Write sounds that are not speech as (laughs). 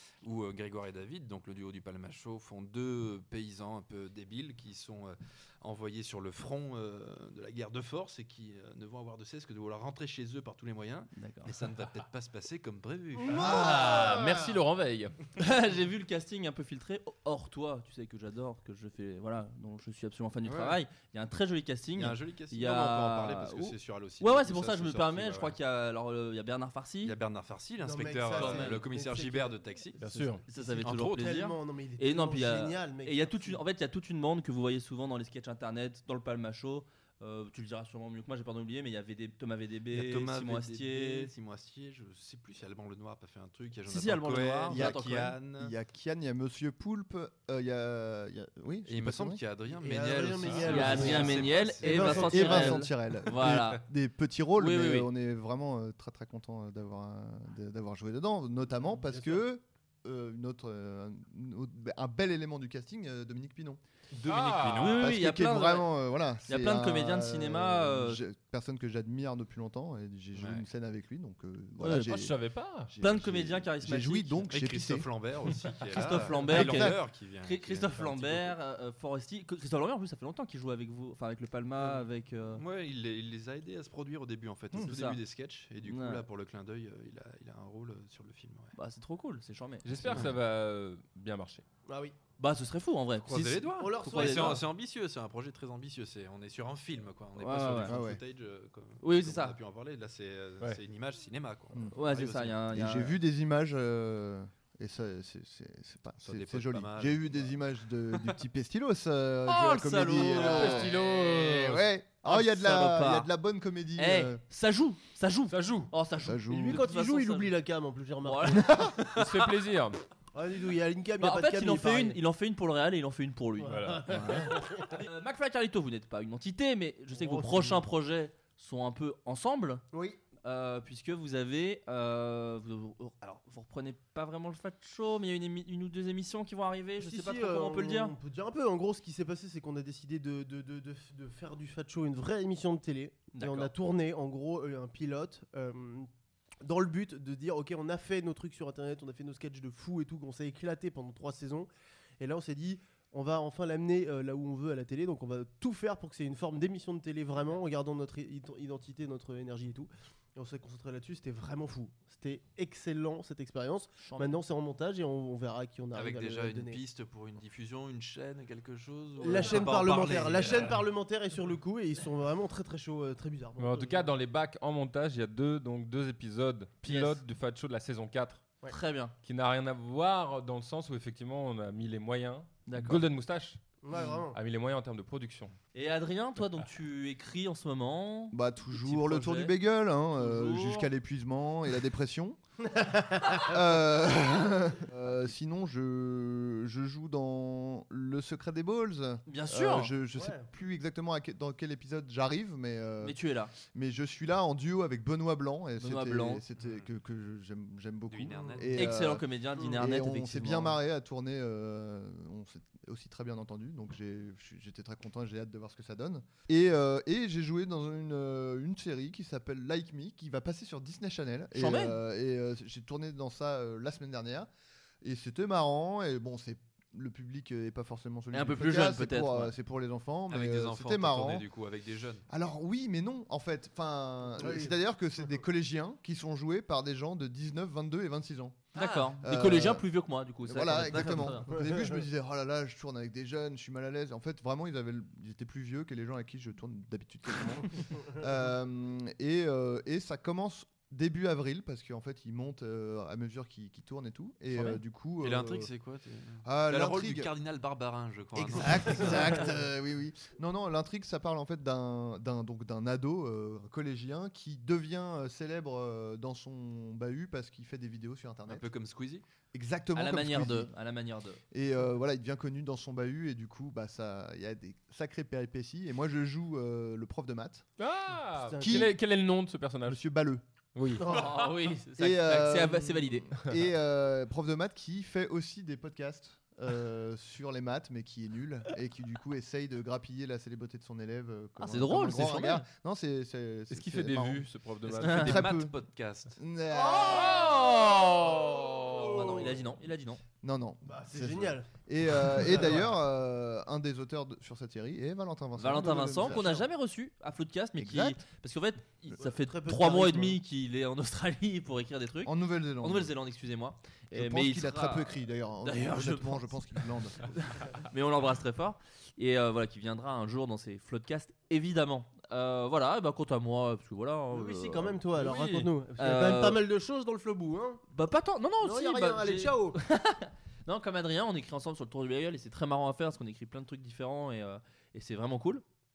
où euh, Grégoire et David, donc le duo du Palmachot, font deux paysans un peu débiles qui sont euh, envoyés sur le front euh, de la guerre de force et qui euh, ne vont avoir de cesse que de vouloir rentrer chez eux par tous les moyens. (laughs) D'accord. Et ça ne va peut-être pas se passer comme prévu. Ah, merci Laurent Veil. (laughs) J'ai vu le casting un peu filtré. Hors toi, tu sais que j'adore, que je fais. Voilà, dont je suis absolument fan du Ouais. travail. Il y a un très joli casting. Il y a un joli casting. Il y a- Non, mais on peut en parler parce que Oh. c'est sur Allociné. Ouais, ouais, tout c'est pour ça, que je se me sortit, permets. ouais, je crois ouais. qu'il y a alors euh, il y a Bernard Farcy. Il y a Bernard Farcy, mais l'inspecteur, ça, euh, c'est- le commissaire c'est- Gibert de Taxi. Bien sûr. Ça, ça fait Entre toujours autres, plaisir. Tellement, non, mais il est Et non, tellement puis il y a- génial, mec. Et il y a toute une, en fait, il y a toute une bande que vous voyez souvent dans les sketchs internet, dans le palmacho. Euh, tu le diras sûrement mieux que moi, j'ai pas oublié, mais il y avait des, Thomas Il y VDB, a Thomas Simon VDB, Astier. Simon Astier, je sais plus si Alban Lenoir a pas fait un truc. Il y a Si, Jonathan si, Alban Cohen, Lenoir, il y a Jonathan Cohen. Kian. Il y a Kian, il y a Monsieur Poulpe, euh, il y a- il y, a oui. je Et sais il pas me semble son qu'il y a Adrien Et Méniel Adrien aussi. Il Méniel y a aussi. Adrien C'est Méniel passé. et Et Vincent Vincent- nom. Et Vincent Tirel. (laughs) Tirel. Voilà. Des, des petits rôles, Oui, mais oui, oui. on est vraiment euh, très très content d'avoir euh, d'avoir joué dedans, notamment parce que euh, une autre, euh, un, autre- un bel élément du casting, euh, Dominique Pinon. Dominique Oui, oui, Parce il y a que qui est plein de- vraiment, euh, voilà, il y a c'est plein de un, comédiens de cinéma, euh, j'ai- Personne que j'admire depuis longtemps et j'ai joué Ouais. une scène avec lui, donc euh, voilà. j'ai- moi, je savais pas. j'ai- Plein de j'ai- comédiens J'ai charismatiques. joui donc Et chez Christophe Lambert aussi. qui est là. Christophe Lambert, Highlander qui vient. Cri- qui Christophe vient faire Lambert, euh, Foresti. Que- Christophe Lambert, en plus, ça fait longtemps qu'il joue avec vous, enfin avec le Palma, avec. euh, un petit peu. Ouais, il, les- il les a aidés à se produire au début en fait, Mm, au c'est tout ça. début des sketchs. Et du coup, Ouais. là, pour le clin d'œil, euh, il a, il a un rôle euh, sur le film. ouais. Bah, c'est trop cool, c'est charmé. J'espère que ça va euh, bien marcher. Ah oui. Bah, ce serait fou en vrai. Croisez Si- les doigts. On leur Faut souhaite. croiser C'est les doigts. un- c'est ambitieux, c'est un projet très ambitieux. c'est- On est sur un film, quoi. On n'est Ouais, pas sur ouais. du found Ah ouais. footage. euh, comme- Oui, c'est comme ça. Hmm. On a pu en parler. Là, c'est euh, Ouais. c'est une image cinéma, quoi. Mm. Ouais, c'est Arrive au ça. il y cinéma. a un- il y Et a j'ai un- vu des images euh, et ça, c'est- c'est c'est pas, Ça c'est- dépote c'est joli. pas mal. J'ai vu des images de, du (laughs) petit Pestilos. euh, Oh, jouer à la le comédie, salaud, euh, le Pestilos. eh euh, Ouais. Ah, Ah, il y a de la, salopard. il y a de la bonne comédie. Eh, euh, ça joue, ça joue. Ça joue. Oh, ça joue. ça joue. Et lui, De quand toute il façon, joue, il ça- oublie la cam en plus, j'ai remarqué. Voilà. Il se fait plaisir. Ah, dis donc, il y a une cam, il y Bah, a en pas de fait, cam. il en c'est pareil. fait une, il en fait une pour le Real et il en fait une pour lui. Voilà. Euh, McFly et Carlito, vous n'êtes pas une entité, mais je sais que Oh, vos si. prochains projets sont un peu ensemble, Oui. euh, puisque vous avez, euh, vous- vous- alors vous reprenez pas vraiment le Fat Show, mais il y a une, émi- une ou deux émissions qui vont arriver. Je Si, sais pas si, trop euh, comment on peut le dire. On peut dire un peu. En gros, ce qui s'est passé, c'est qu'on a décidé de, de, de, de, de faire du Fat Show une vraie émission de télé. Et D'accord. on a tourné, en gros, euh, un pilote. euh, dans le but de dire, ok, on a fait nos trucs sur internet, on a fait nos sketchs de fou et tout, qu'on s'est éclaté pendant trois saisons. Et là, on s'est dit, on va enfin l'amener euh, là où on veut à la télé. Donc, on va tout faire pour que c'est une forme d'émission de télé vraiment, en gardant notre i- identité, notre énergie et tout. Et on s'est concentré là-dessus. C'était vraiment fou. C'était excellent cette expérience. Chante. Maintenant, c'est en montage et on, on verra à qui on arrive Avec à le déjà une donner. piste pour une diffusion, une chaîne, quelque chose ou- La on chaîne peut pas en parler, parlementaire, la mais, chaîne euh, parlementaire est sur le coup et ils sont vraiment très très chauds, euh, très bizarres. Mais en tout cas, dans les bacs en montage, il y a deux, donc, deux épisodes pilotes du Fat Show de la saison 4 Ouais. Très bien. qui n'a rien à voir dans le sens où effectivement on a mis les moyens. D'accord. Golden Moustache Ouais, vraiment. a mis les moyens en termes de production. Et Adrien, toi, donc tu écris en ce moment. Bah Petit toujours le tour du projet. bagel, hein, euh, Toujours. (laughs) jusqu'à l'épuisement et la dépression. Euh, (laughs) euh, sinon, je, je joue dans Le Secret des Balls. Bien Euh, sûr. je je sais Ouais. plus exactement à que- dans quel épisode j'arrive, mais, euh, Mais mais, tu es là. je suis là en duo avec Benoît Blanc. Et Benoît c'était- Blanc. Mmh. C'était que, que je- j'aime j'aime beaucoup. Internet. Et, euh, Excellent comédien et d'Internet, on effectivement. s'est bien marré à tourner. euh, on s'est aussi très bien entendu. Donc j'ai- j'étais très content et j'ai hâte de voir ce que ça donne. Et, euh, et j'ai joué dans une, euh, une série qui s'appelle Like Me, qui va passer sur Disney Channel. Et, Chambé. euh, et, euh, j'ai tourné dans ça euh, la semaine dernière. Et c'était marrant. Et bon, c'est. Le public euh, est pas forcément celui Et un du peu plus podcast, jeune, c'est peut-être, pour, euh, ouais. C'est pour les enfants, mais Avec des euh, enfants, c'était t'as marrant. tourné, du coup, avec des jeunes. Alors oui, mais non, en fait. Enfin, Oui. c'est-à-dire que (laughs) c'est des collégiens qui sont joués par des gens de 19, 22 et 26 ans. D'accord. Ah. Des Euh, collégiens plus vieux que moi, du coup. Et ça, Voilà, ça- d'accord, exactement. très bien. Donc, (laughs) au début, je me disais, oh là là, je tourne avec des jeunes, je suis mal à l'aise. En fait, vraiment, ils, avaient, le- ils étaient plus vieux que les gens avec qui je tourne d'habitude. quasiment. (laughs) Euh, et, euh, et ça commence début avril, parce qu'en fait, ils montent euh, à mesure qu'ils qu'ils tournent et tout. Et Formé. euh, du coup. Et euh, l'intrigue, c'est quoi t'es- ah, T'as le rôle du l'intrigue- cardinal Barbarin, je crois. hein. non Exact, (laughs) exact. euh, oui, oui. Non, non, l'intrigue, ça parle en fait d'un, d'un, donc d'un ado, euh, un collégien, qui devient euh, célèbre euh, dans son bahut parce qu'il fait des vidéos sur Un Internet. peu comme Squeezie. Exactement. À la comme manière Squeezie. de. À la manière (laughs) de. Et euh, voilà, il devient connu dans son bahut et du coup, bah ça, il y a des sacrées péripéties. Et moi, je joue euh, le prof de maths, Ah Putain, Qui- quel, est, quel est le nom de ce personnage Monsieur Balleux. Oui. Ah oui, c'est- Et, c'est c'est- euh, c'est- c'est validé. et euh, prof de maths qui fait aussi des podcasts euh, (laughs) sur les maths, mais qui est nul et qui du coup essaye de grappiller la célébrité de son élève. euh, comme Ah, un- c'est comme drôle, un c'est grand formel. regard. Non, c'est. c'est- c'est- Est-ce qu'il c'est fait des marrant. vues, ce prof de Est-ce maths qu'il fait des Très maths peu. podcasts Euh, Oh Ah non, il a dit non. Il a dit non. non, non. Bah, c'est C'est- génial. Et, euh, et d'ailleurs, euh, un des auteurs de- sur cette série est Valentin Vincent. Valentin Le- le- Vincent, le- qu'on n'a jamais reçu à Floodcast, mais qui. Exact. Parce qu'en fait, il- ça Ouais, fait très peu de euh, trois mois et charisme, demi qu'il est en (laughs) Australie pour écrire des trucs. En Nouvelle-Zélande. En Nouvelle-Zélande, excusez-moi. Je Et- pense il qu'il a sera- très peu écrit (laughs) d'ailleurs. D'ailleurs, je Honnêtement, pense. Euh. je pense qu'il blande. Mais on l'embrasse très fort. Et euh, voilà, qui viendra un jour dans ces floodcasts, évidemment. Euh, voilà, et ben, quant à moi, parce que voilà. hein, Oui, euh, si, quand même, toi, alors oui. raconte-nous. Il y a Euh, quand même pas mal de choses dans le flobou, hein. Bah, pas tant. Non, non, Non, si, y a rien, bah, allez, j'ai- ciao Non, comme Adrien, on écrit ensemble sur le tour du bagel et c'est très marrant à faire parce qu'on écrit plein de trucs différents et, euh, et c'est vraiment cool.